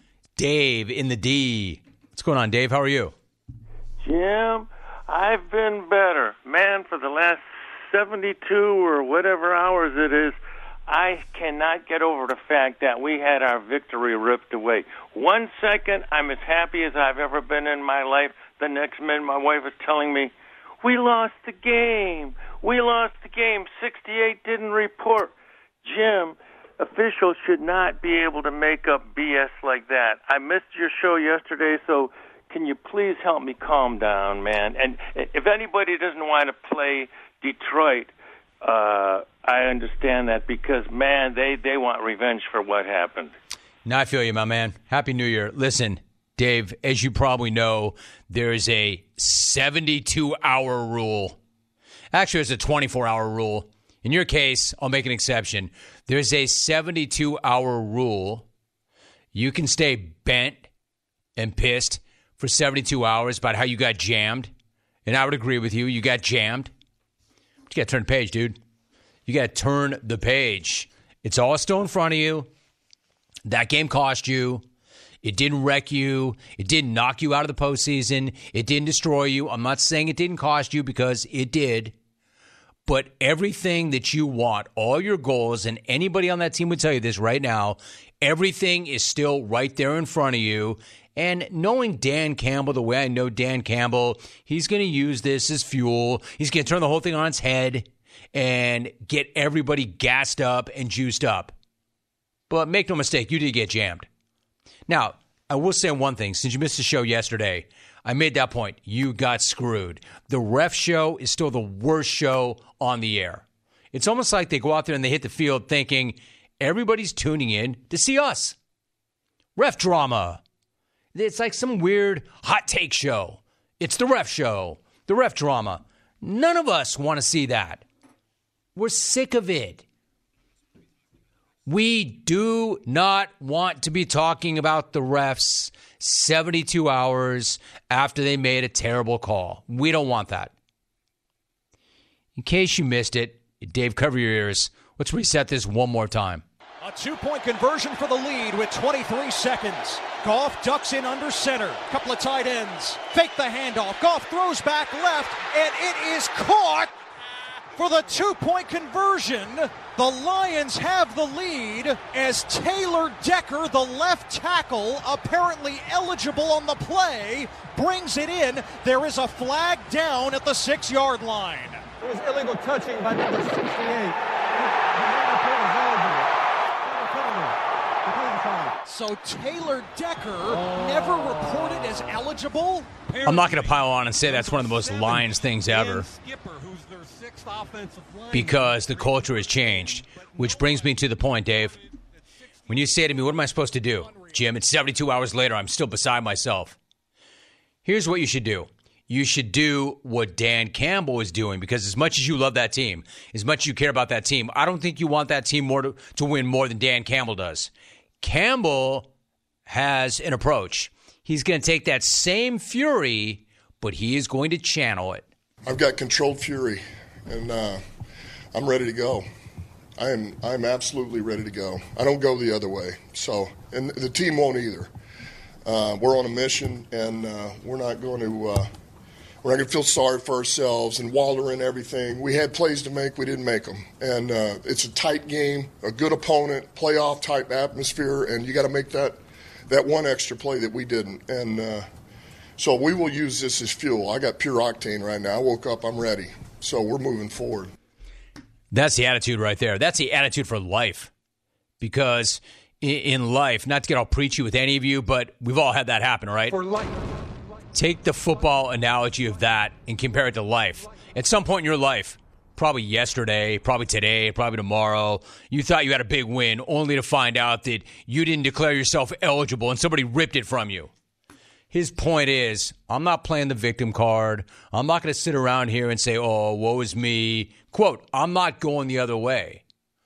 Dave in the D. What's going on, Dave? How are you? Jim, I've been better. Man, for the last 72 or whatever hours it is, I cannot get over the fact that we had our victory ripped away. One second, I'm as happy as I've ever been in my life. The next minute, my wife is telling me, We lost the game. We lost the game. 68 didn't report. Jim, officials should not be able to make up BS like that. I missed your show yesterday, so can you please help me calm down, man? And if anybody doesn't want to play Detroit, uh, I understand that because man, they they want revenge for what happened. Now I feel you, my man. Happy New Year. Listen, Dave, as you probably know, there is a 72 hour rule. Actually, there's a 24 hour rule. In your case, I'll make an exception. There's a 72 hour rule. You can stay bent and pissed for 72 hours about how you got jammed. And I would agree with you. You got jammed. But you got to turn the page, dude. You got to turn the page. It's all still in front of you. That game cost you. It didn't wreck you. It didn't knock you out of the postseason. It didn't destroy you. I'm not saying it didn't cost you because it did. But everything that you want, all your goals, and anybody on that team would tell you this right now, everything is still right there in front of you. And knowing Dan Campbell the way I know Dan Campbell, he's going to use this as fuel. He's going to turn the whole thing on its head and get everybody gassed up and juiced up. But make no mistake, you did get jammed. Now, I will say one thing since you missed the show yesterday, I made that point. You got screwed. The ref show is still the worst show on the air. It's almost like they go out there and they hit the field thinking everybody's tuning in to see us. Ref drama. It's like some weird hot take show. It's the ref show, the ref drama. None of us want to see that. We're sick of it. We do not want to be talking about the refs 72 hours after they made a terrible call. We don't want that. In case you missed it, Dave, cover your ears. Let's reset this one more time. A two point conversion for the lead with 23 seconds. Goff ducks in under center. Couple of tight ends. Fake the handoff. Goff throws back left, and it is caught for the two point conversion. The Lions have the lead as Taylor Decker, the left tackle, apparently eligible on the play, brings it in. There is a flag down at the six yard line. It was illegal touching by number 68. So Taylor Decker never reported as eligible. I'm not going to pile on and say that's one of the most Lions things ever because the culture has changed. Which brings me to the point, Dave. When you say to me, What am I supposed to do? Jim, it's 72 hours later. I'm still beside myself. Here's what you should do you should do what Dan Campbell is doing because as much as you love that team, as much as you care about that team, I don't think you want that team more to, to win more than Dan Campbell does. Campbell has an approach. He's going to take that same fury, but he is going to channel it. I've got controlled fury, and uh, I'm ready to go. I am I'm absolutely ready to go. I don't go the other way. So, and the team won't either. Uh, we're on a mission, and uh, we're not going to uh, we're not going to feel sorry for ourselves and wallow in everything. We had plays to make, we didn't make them, and uh, it's a tight game, a good opponent, playoff type atmosphere, and you got to make that that one extra play that we didn't, and. So we will use this as fuel. I got pure octane right now. I woke up, I'm ready. So we're moving forward. That's the attitude right there. That's the attitude for life. Because in life, not to get all preachy with any of you, but we've all had that happen, right? For life. Take the football analogy of that and compare it to life. At some point in your life, probably yesterday, probably today, probably tomorrow, you thought you had a big win, only to find out that you didn't declare yourself eligible and somebody ripped it from you his point is I'm not playing the victim card. I'm not going to sit around here and say, oh, woe is me. Quote, I'm not going the other way.